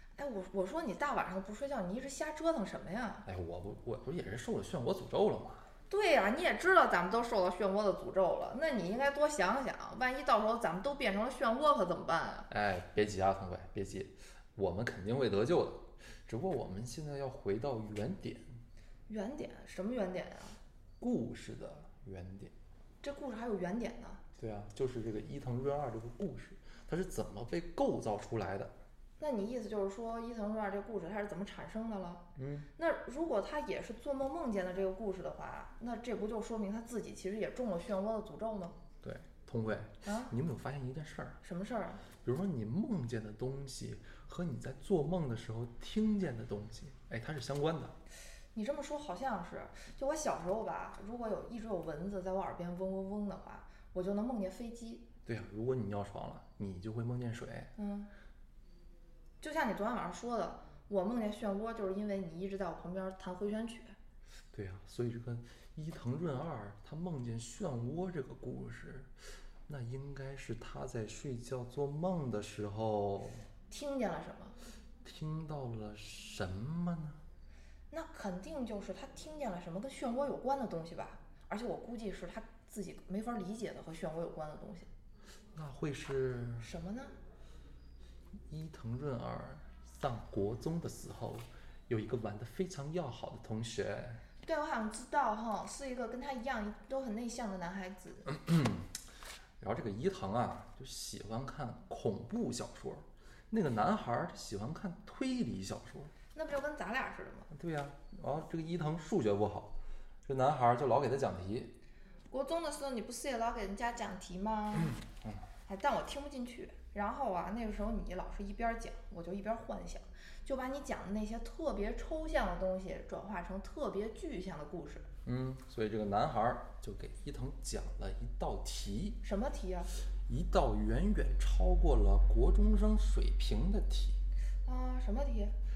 哎，我我说你大晚上的不睡觉，你一直瞎折腾什么呀？哎，我不，我不也是受了漩涡诅咒了吗？对呀、你也知道咱们都受到漩涡的诅咒了，那你应该多想想，万一到时候咱们都变成了漩涡，可怎么办啊？哎，别急啊，腾飞，别急，我们肯定会得救的。只不过我们现在要回到原点，原点什么原点呀、啊故事的原点。这故事还有原点呢。对啊，就是这个伊藤润二这个故事，它是怎么被构造出来的？那你意思就是说，伊藤润二这故事它是怎么产生的了？嗯，那如果他也是做梦梦见的这个故事的话，那这不就说明他自己其实也中了漩涡的诅咒吗？对，通慧，啊，你有没有发现一件事儿？什么事儿啊？比如说你梦见的东西和你在做梦的时候听见的东西，哎，它是相关的。你这么说好像是，就我小时候吧，如果有一直有蚊子在我耳边嗡嗡嗡的话，我就能梦见飞机。对呀、如果你尿床了，你就会梦见水。嗯，就像你昨天晚上说的，我梦见漩涡，就是因为你一直在我旁边弹回旋曲。对呀、所以这个伊藤润二他梦见漩涡这个故事，那应该是他在睡觉做梦的时候听见了什么？听到了什么呢？那肯定就是他听见了什么跟漩涡有关的东西吧？而且我估计是他自己没法理解的和漩涡有关的东西。那会是什么呢？伊藤润二上国中的时候，有一个玩得非常要好的同学，对，我好像知道哈，是一个跟他一样都很内向的男孩子。然后这个伊藤啊，就喜欢看恐怖小说，那个男孩儿喜欢看推理小说。那不就跟咱俩似的吗？哦对呀、然后这个伊藤数学不好，这男孩儿就老给他讲题。国中的时候你不是也老给人家讲题吗？哎，但我听不进去。然后啊，那个时候你老是一边儿讲，我就一边儿幻想，就把你讲的那些特别抽象的东西转化成特别具象的故事。嗯，所以这个男孩儿就给伊藤讲了一道题，什么题啊？一道远远超过了国中生水平的题，啊，什么题？